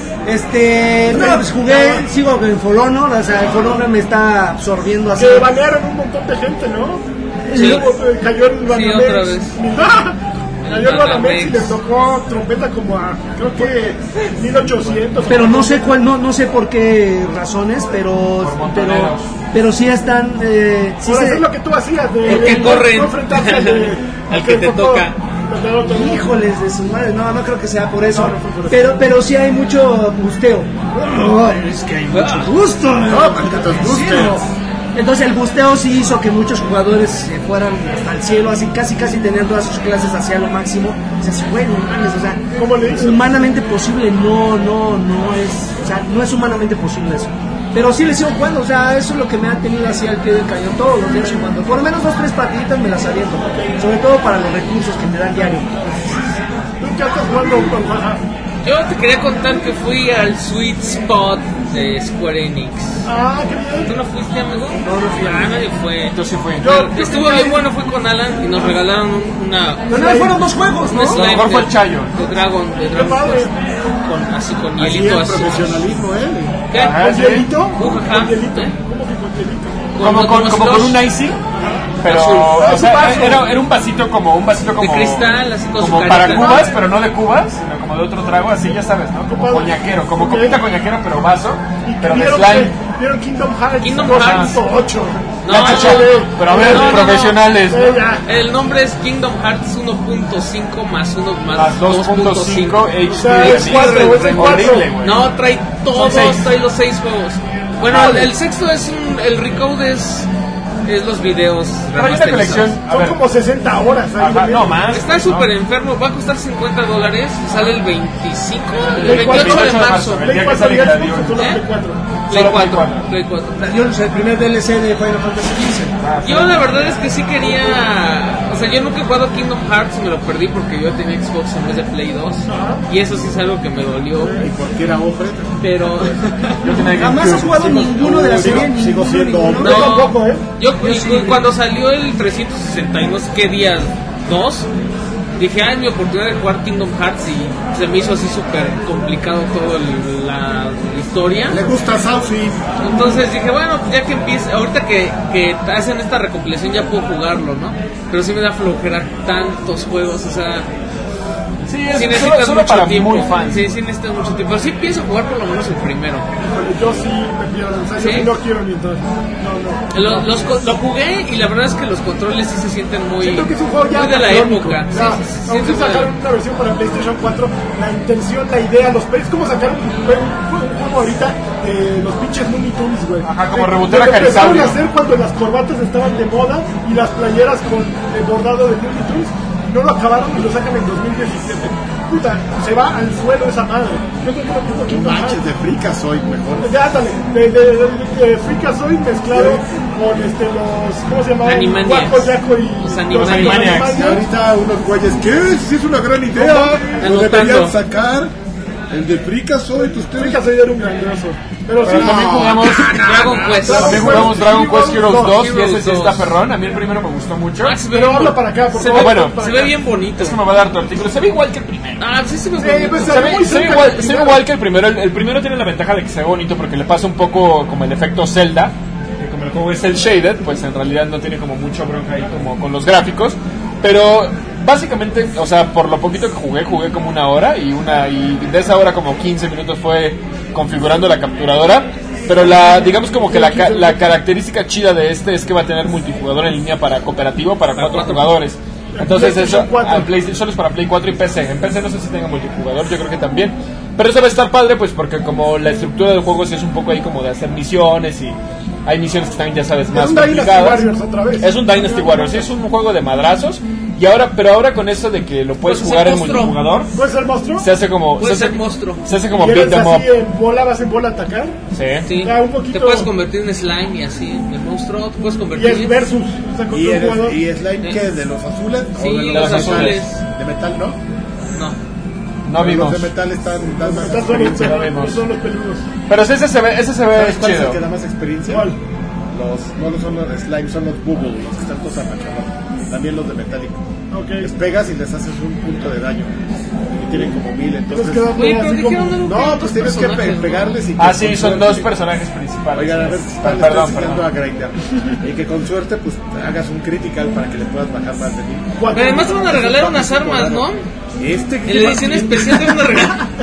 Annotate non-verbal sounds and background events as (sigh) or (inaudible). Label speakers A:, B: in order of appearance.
A: Este, no, pues jugué, sigo con Folono, o sea, el Folono me está absorbiendo así.
B: Se banearon un montón de gente, ¿no?
C: Sí.
B: Y luego eh, cayó el Banamex.
C: otra vez.
B: (laughs) cayó el Banamex y
C: Banamex.
B: le tocó trompeta como a, creo que 1800.
A: pero no sé cuál no no sé por qué razones pero pero
D: montoneros.
A: pero sí están eh, sí
B: Por
A: se-
B: hacer lo que tú hacías. De,
C: El que
B: de-
C: corre.
B: no enfrentarse al, de-
C: (laughs) Al que te
B: tocó.
C: toca.
B: Al del otro.
A: híjoles de su madre no no creo que sea por eso pero pero sí hay Ah. mucho busteo es que hay mucho gusto
E: No, malditos boosters.
A: pues, Entonces el busteo sí hizo que muchos jugadores se fueran hasta el cielo, así casi casi tenían todas sus clases hacia lo máximo. O sea, güey, no mames, o sea,
B: ¿Cómo le hizo?
A: humanamente posible, no, no, no es, o sea, no es humanamente posible eso. Pero sí le sigo jugando, o sea, eso es lo que me ha tenido así al pie del cañón todos los días jugando. Por lo menos dos, tres partiditas me las aviento, sobre todo para los recursos que me dan diario.
B: ¿Tú qué estás jugando con Jaja?
C: Yo te quería contar que fui al sweet spot de Square Enix.
B: Ah, qué bien.
C: ¿Tú no fuiste, amigo? No, no fui. Ah, nadie fue.
F: Entonces fue.
B: Yo- yo
C: Estuvo
B: quería
C: bien
B: ir-
C: bueno, fue con Alan y nos regalaron una...
A: Pero no, fueron dos juegos, ¿no?
C: una slime
F: mejor fue
C: de-
F: el Chayo.
C: De Dragon, de Dragon
B: padre.
C: Quest. Con, así con
E: Así
C: hielito
E: el
C: así.
E: profesionalismo, ¿eh?
C: ¿Qué?
F: Ajá,
B: ¿Con
F: Ah, sí.
B: hielito?
C: Ujaja.
B: ¿Con hielito?
C: ¿Eh?
B: ¿Cómo que con hielito?
F: Como, con, como con un icy,
C: Azul.
F: pero o
B: Es
F: sea,
B: un vaso.
F: era, era un vasito como un vasito como
C: cristal, así con su
F: como
C: carita.
F: para cubas, pero no de cubas, sino como de otro trago, así ya sabes, ¿no? Como
B: padre.
F: coñaquero, como
B: Ok.
F: copita coñaquera, pero vaso,
B: ¿Y
F: pero de
B: vieron,
F: slime.
B: que- vieron Kingdom Hearts
C: Kingdom
B: 2.8.
C: No,
F: Ya,
C: no,
F: chacho,
C: no.
F: pero a ver, pues,
C: No, no, no.
F: profesionales. ¿no?
B: Eh, ya.
C: El nombre es Kingdom Hearts 1.5 más 1 más
F: Las
C: 2.5
F: 2.5
B: O sea, es
F: HD.
B: cuatro, es el cuatro.
F: Horrible, güey.
C: No, trae todos,
F: seis.
C: trae los seis juegos. Bueno, el, el sexto es un, el recode es, es los videos.
F: Pero esta
C: remasterizados.
F: colección, a
B: Son
F: ver,
B: como 60 horas. ahí
F: ajá,
B: también.
F: no más.
C: Está súper enfermo, va a costar 50 dólares, sale el 25, el
B: Del
C: 28 de
B: 28 de
C: marzo.
F: marzo.
B: Play
F: día que
B: 4
F: sale
B: ya
F: la
B: es
F: Dios.
B: mucho, tú no
C: ¿Eh?
B: Play 4.
C: Play
F: Solo
C: 4,
F: Play
C: Play 4.
A: Yo no sé, el primer DLC de Final Fantasy XV.
C: Yo la verdad es que sí quería. O sea, yo nunca he jugado Kingdom Hearts, me lo perdí porque yo tenía Xbox en vez de Play 2. Y eso sí es algo que me dolió.
E: Y porque era hombre.
B: (laughs)
C: Pero.
F: Yo tenía que-
A: Jamás has jugado ninguno de la
E: Sigo-
A: serie,
E: sigo
A: ninguno,
E: siendo
A: ninguno.
E: hombre.
B: Yo tampoco, ¿eh?
C: Yo, y cuando salió el 362, ¿qué día? 2 Dije, ah, es mi oportunidad de jugar Kingdom Hearts y se me hizo así súper complicado toda la historia.
E: Le gusta Saucy.
C: Entonces dije, bueno, pues ya que empieza, ahorita que, que hacen esta recopilación ya puedo jugarlo, ¿no? Pero sí me da flojera tantos juegos, o sea,
F: Sí,
C: sí
F: es
C: necesitas
F: solo, solo
C: mucho
F: para
C: tiempo.
F: muy fans.
C: Sí, sí necesitas mucho tiempo. Pero sí pienso jugar por lo menos el primero.
B: Híjole, Yo sí me pierdo. O sea, yo
C: ¿Sí?
B: sí no quiero ni entrar. No, no.
C: Lo, los co- lo jugué y la verdad es que los controles sí se sienten muy,
B: Siento que es un juego ya
C: muy de la
B: anacrónico.
C: época. Sí,
B: Ya,
C: sí, sí,
B: aunque
C: siento muy-
B: sacaron una versión para PlayStation 4, la intención, la idea, los pe- es como sacar un, un- un juego ahorita eh, los pinches Looney Tunes, güey.
F: Ajá, como
B: Eh,
F: rebotar
B: lo que
F: a
B: empezaron a
F: Carisaurio.
B: hacer cuando las corbatas estaban de moda y las playeras con el bordado de Looney Tunes, no lo acabaron y lo sacan en 2017. Puta, se va al suelo esa madre. Yo creo que lo mismo que Kingdom Hearts.
E: Manches, de frica soy mejor.
B: Pues Ya, ándale, de, de, de, de Freakazoid mezclado con este, los, ¿cómo se llama?
C: Animaniacs.
B: Guaco, Yaco y
C: Los Animaniacs.
B: Animaniacs.
E: Y ahorita unos güeyes, ¿qué? Si es una gran idea, lo
C: Anotando.
E: deberían sacar. El de frica soy, tú ustedes.
B: Freakazoid era un grandioso. Pero sí,
F: Pero también jugamos,
C: Dragon Quest.
F: también jugamos Dragon Quest Heroes 2 y ese sí
C: Heroes
F: está
C: 2.
F: perrón. A mí el primero me gustó mucho.
C: Ah, se ve
B: Pero
C: bien
B: habla
C: bo-
B: para acá, por
C: se
B: favor.
F: ve-
B: habla
F: bueno,
B: para
C: Se
B: acá.
C: ve bien bonito.
F: Es que me va a dar tu artículo. Se ve igual que el primero.
C: Ah, sí se ve
B: Sí,
C: bonito.
B: pues,
F: Se ve,
B: muy
F: se ve
B: cerca
F: igual,
B: del
F: se ve
B: primero.
F: igual que el primero. El, el primero tiene la ventaja de que se ve bonito porque le pasa un poco como el efecto Zelda. Que como el juego es el shaded, pues en realidad no tiene como mucho bronca ahí como con los gráficos. Pero básicamente, o sea, por lo poquito que jugué, jugué como una hora y una y de esa hora como 15 minutos fue configurando la capturadora. Pero la, digamos como que la, ca- la característica chida de este es que va a tener multijugador en línea para cooperativo para cuatro jugadores. Entonces eso,
B: PlayStation 4.
F: al PlayStation solo es para Play 4 y PC. En PC no sé si tenga multijugador, yo creo que también. Pero eso va a estar padre, pues porque como la estructura del juego sí es un poco ahí como de hacer misiones y hay misiones que están, ya sabes, más
B: un Dynasty
F: complicadas.
B: Warriors otra vez.
F: Es un Dynasty Warriors, sí, es un juego de madrazos. Y ahora, pero ahora con eso de que lo puedes
C: Pues es
F: jugar
C: el
F: en
C: monstruo.
F: multijugador,
B: ¿No es el monstruo?
F: se hace como Pues se
C: Puede
F: hace,
C: ser monstruo.
F: se hace como
B: Y
F: beat
B: eres
F: them up.
B: así en bola, vas en bola a atacar.
F: Sí.
C: Sí.
B: Ya, Ah, un poquito-
C: Te puedes convertir en slime y así, en monstruo. Te puedes
B: Y
C: convertir
B: es
C: en.
B: versus. O sea, contra
E: Y,
B: un jugador.
E: eres, y slime que de los azules
C: Sí,
E: o de
C: los
E: metales?
C: azules.
E: De metal, ¿no?
C: No.
F: No
E: Pero
F: vimos.
E: Los de metal están dan más
B: Estás solo,
E: experiencia.
B: pero
F: vemos.
B: son los peludos.
F: Pero sí, ese se ve, ese se ve
E: ¿Sabes cuál es el
F: chido.
E: que da más experiencia?
B: ¿Cuál?
E: Los, no no son los de slime, son los bubble, los que están todos amachacados. También los de metálico.
B: Ok.
E: Les pegas y les haces un punto de daño. Y tienen como mil, entonces.
B: Entonces queda
C: Oye,
B: todo
C: pero
B: así
C: dijeron
B: como-
C: algo
E: No, pues tienes que pe-
C: personajes, ¿no?
E: pegarles y. que
F: Ah, sí,
E: con
F: son
E: suerte-
F: dos personajes principales.
E: Oigan, a ver si
F: Ah,
E: están
F: perdón,
E: enseñando
F: perdón.
E: a grindar. Y que con suerte, pues hagas un critical para que le puedas bajar más de mil.
B: Cuatro.
C: Pero además te van a regalar unas armas, ¿no?
E: Este
C: En la edición especial te van a regalar.